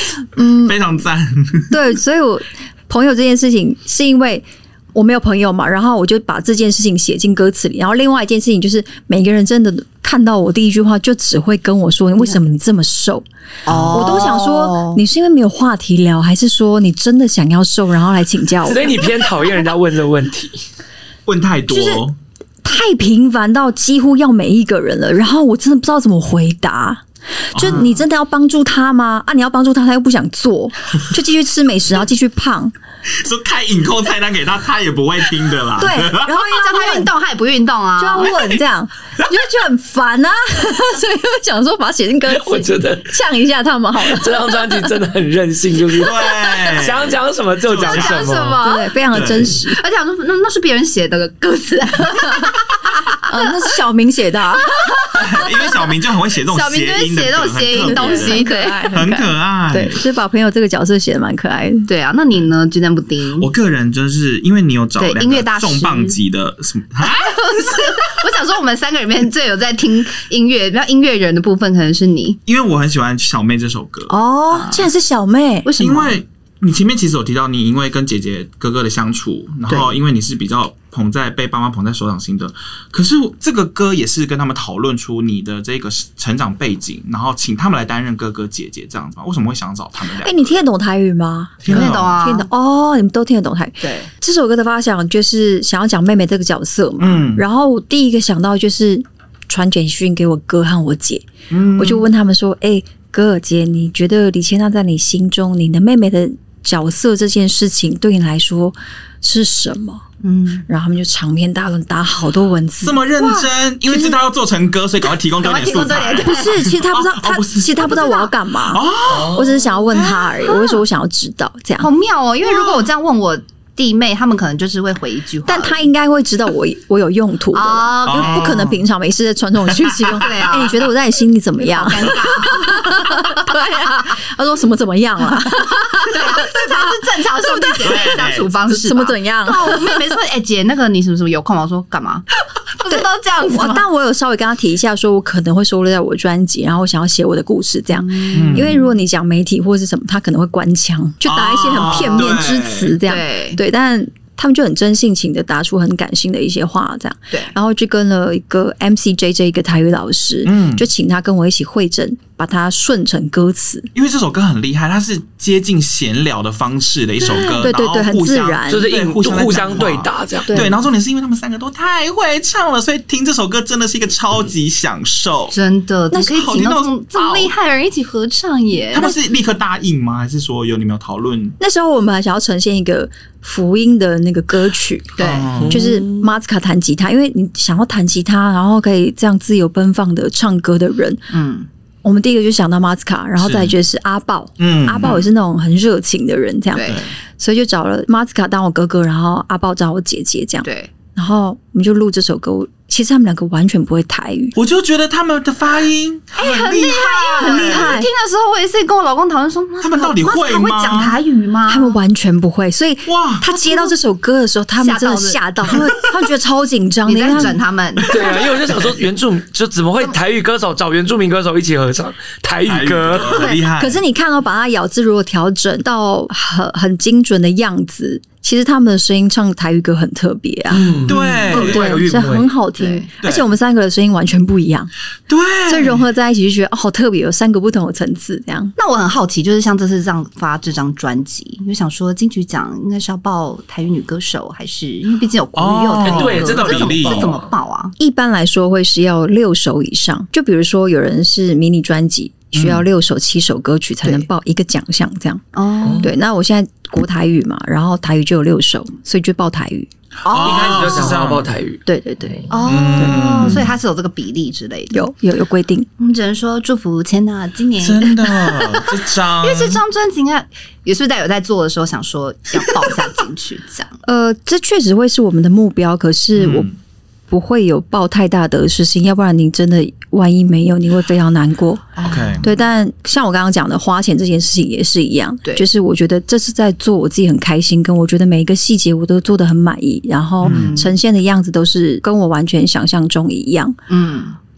嗯，非常赞。 对，所以我朋友这件事情是因为我没有朋友嘛，然后我就把这件事情写进歌词里。然后另外一件事情就是，每个人真的看到我第一句话就只会跟我说：“为什么你这么瘦？”哦我都想说，你是因为没有话题聊，还是说你真的想要瘦，然后来请教我？所以你偏讨厌人家问这个问题，问太多，就是太频繁到几乎要每一个人了，然后我真的不知道怎么回答。就你真的要帮助他吗？啊，你要帮助他，他又不想做，就继续吃美食，然后继续胖。说开隐扣菜单给他，他也不会听的啦。对， 然叫后又要他问运动，他也不运动啊，就要问这样，你就觉得很烦啊， 所以就想说把它写进歌 我词，觉得呛一下他们好了。这张专辑真的很任性，就是 对，想讲什么就讲要什讲什么。么？对，非常的真实。而且我说，那那是别人写的歌词， 嗯，那是小明写的、 啊，因为小明就很会写这种小明就谐会音的写梗，那种谐音东西，可对爱，很可爱，很可爱。对，所以把朋友这个角色写的蛮可爱的。对啊。那你呢，鸡蛋布丁？我个人就是因为你有找对两个音乐大师重磅级的什么，啊 我想说，我们三个里面最有在听音乐，比较音乐人的部分可能是你，因为我很喜欢小妹这首歌，哦，竟然是小妹，为什因么？为你前面其实有提到，你因为跟姐姐哥哥的相处，然后因为你是比较捧在被爸妈捧在手掌心的，可是这个歌也是跟他们讨论出你的这个成长背景，然后请他们来担任哥哥姐姐这样子嘛？为什么会想找他们俩哎、？你听得懂台语吗？听得懂啊？啊，听得懂哦，你们都听得懂台语。对，这首歌的发想就是想要讲妹妹这个角色嘛，嗯然后我第一个想到就是传简讯给我哥和我姐，嗯我就问他们说：“哎、哥姐，你觉得李千娜在你心中，你的妹妹的角色这件事情对你来说是什么嗯，？”然后他们就长篇大论，打好多文字这。么认真，因为知道要做成歌，所以赶快提供多赶快一点提供素多材一。点 不是，哦其实他不知道，哦哦他不是其实他不知道我要干嘛，哦我只是想要问他而已。我就说我想要知道这好样，妙哦。因为如果我这样问我弟妹，他们可能就是会回一句话，但他应该会知道我我有用途的啦。啊，因哦为不可能平常没事在传这种讯 息说，对啊哎、你觉得我在你心里怎么样？尴尬， 对啊，他说什么怎么样 啊？ 对啊，这才是正常兄弟姐妹的相处方式吧，什么怎样？ 啊哦，我妹妹说，哎姐，那个你什么什么有空吗？我说干 嘛？不是都这样子我吗？但我有稍微跟他提一下，说我可能会收录在我的专辑，然后我想要写我的故事这样。嗯嗯因为如果你讲媒体或是什么，他可能会官腔，就打一些很片面之词这样。哦对对，但他们就很真性情的打出很感性的一些话这样。对然后就跟了一个 MC J J 一个台语老师，嗯就请他跟我一起会诊，把它顺成歌词。因为这首歌很厉害，它是接近闲聊的方式的一首歌，对对对，然后很互自相然，就是对硬互相在互讲话相对打这样。对对，然后重点是因为他们三个都太会唱了，所以听这首歌真的是一个超级享受。真的，那那可以好请到听到这么这么厉害的人一起合唱耶他！们是立刻答应吗？还是说有你们有讨论？那时候我们还想要呈现一个福音的那个歌曲，对，哦就是马斯卡弹吉他，因为你想要弹吉他，然后可以这样自由奔放的唱歌的人，嗯，我们第一个就想到马斯卡，然后再来就是阿豹。嗯阿豹也是那种很热情的人，这样，对所以就找了马斯卡当我哥哥，然后阿豹当我姐姐，这样，对，然后我们就录这首歌。我其实他们两个完全不会台语，我就觉得他们的发音很厉害，哎很厉害听的时候，我也是跟我老公讨论说，妈他们到底会妈妈吗会讲台语吗？他们完全不会，所以哇！他接到这首歌的时候，他们真的吓到，他们他们觉得超紧张的， 你因在为他整们他们， 对啊，因为我就想说，原住民就怎么会台语歌手找原住民歌手一起合唱台语歌？很厉害。哎可是你看哦到、把它咬字如果调整到很很精准的样子，其实他们的声音唱台语歌很特别啊，嗯，对对有韵味对，嗯所以很好听对。对而且我们三个的声音完全不一样，对，所以融合在一起就觉得哦，好特别，有三个不同的层次这样。那我很好奇，就是像这次这样发这张专辑，就想说金曲奖应该是要报台语女歌手，还是因为毕竟有国语又有哦台语歌对这这怎倒么有理这怎么报啊？一般来说会是要六首以上，就比如说有人是迷你专辑，需要六首七首歌曲才能对报一个奖项这样。哦，对，那我现在国台语嘛，然后台语就有六首，所以就报台语。哦一开始就想是这样要报台语。对对对，嗯哦，所以它是有这个比例之类的。有有有规定。我们只能说祝福千娜今年，因真的这 张，为这张专辑应该也是在有在做的时候想说要报一下金曲奖，呃，这确实会是我们的目标，可是我嗯不会有抱太大得失心，要不然您真的万一没有，你会非常难过。 OK，对，但像我刚刚讲的，花钱这件事情也是一样，对就是我觉得这是在做我自己很开心，跟我觉得每一个细节我都做得很满意，然后呈现的样子都是跟我完全想象中一样， 嗯，